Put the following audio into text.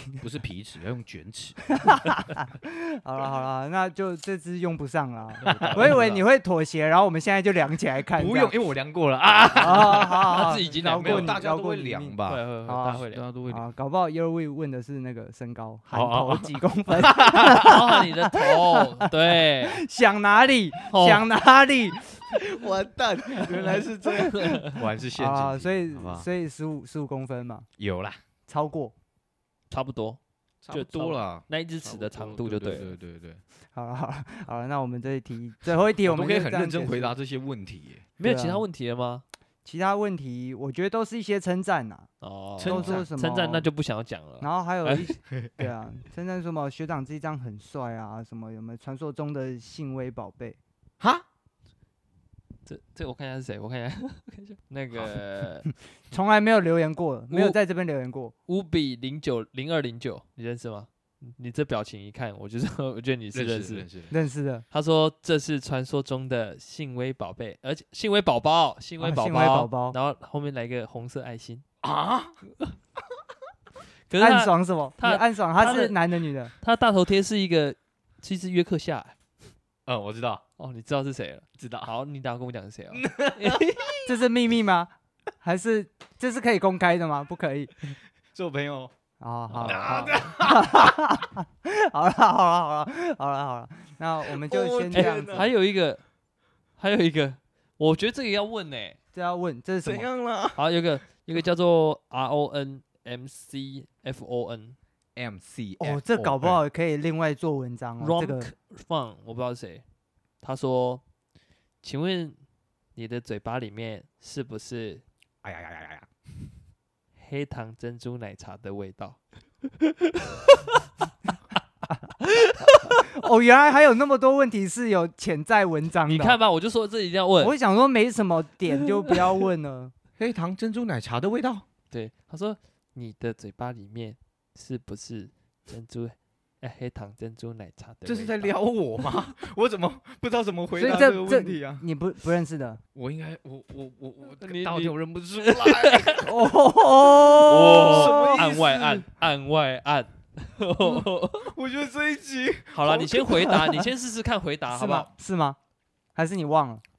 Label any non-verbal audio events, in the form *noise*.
不是皮尺，要用卷尺，好了好了，那就这只用不上了。对我以为你会妥协，然后我们现在就量起来看。不这用，样因为我量过 *laughs* 了啊，好好好好，他自己已经饶量没过有，你大家饶都过会你一量命会吧，会会，好啊大家会大量，家都会量，啊，搞不好 Yerwin 问的是那个身高，含哦哦头几公分，然后你的 *laughs* 头，对，想哪里哦想哪里完蛋，原来是这样，果然是陷阱啊！题所以好不好所以十五十五公分嘛，有啦，超过。差不多差就不多了。那一只一尺的长度就对了对。对对，好了好了好了，那我们这一题最后一题，对我我们们可以就很这样认真结回束答这些问题耶，没有对啊其他问题了吗？其他问题，我觉得都是一些称赞呐，哦，称都赞说什么称赞那就不想要讲了。然后还有一些，对啊，称赞什么学长这一张很帅啊，什么有没有传说中的信威宝贝？哈，这这我看一下是谁，我看一下， *laughs* 我看一下那个从来没有留言过，没有我在这边留言过。乌比零九零二零九，你认识吗？你这表情一看，我就知道，我觉得你是认识。认识，认识的他说这是传说中的信威宝贝，而且信威宝宝，信威啊宝信威宝宝然后后面来个红色爱心啊。 *laughs* 可是暗他爽什么？你他暗爽，他他是的男的女的？他大头贴是一个，其实约克夏欸嗯，我知道。哦，你知道是谁了？知道好，你等下跟我讲是谁哦。这是秘密吗？还是这是可以公开的吗？不可以做朋友，哦，好，好啊好了，好了，好了，好了，好了，那我们就我先这天样子哪。还有一个，还有一个，我觉得这个要问呢、这要问这是什怎么样啦好，有一个一个叫做 R O N M C F O N ？M C 哦，这搞哎不好可以另外做文章哦。这 Ronk 个 Fun，我不知道是谁，他说，请问你的嘴巴里面是不是哎呀呀呀呀呀！黑糖珍珠奶茶的味道？哦，原来还有那么多问题是有潜在文章的哦。你看吧，我就说这一定要问。我想说没什么点就不要问了。黑糖珍珠奶茶的味道，对，他说你的嘴巴里面是不是珍珠？哎，黑糖珍珠奶茶的这是味在道撩我 *laughs* 吗？我怎么不知道怎么回所以答这个这问题啊？你不不认识 *laughs* 的我应该，我我我我你， *laughs* 到底你我认不出来。哦， *laughs* 什么意案外思案，案外案。嗯我觉得这一集， *laughs* 好了，好你先回答，你先试试看 *laughs* 回答，是好不吗好？？是吗？还是你忘了？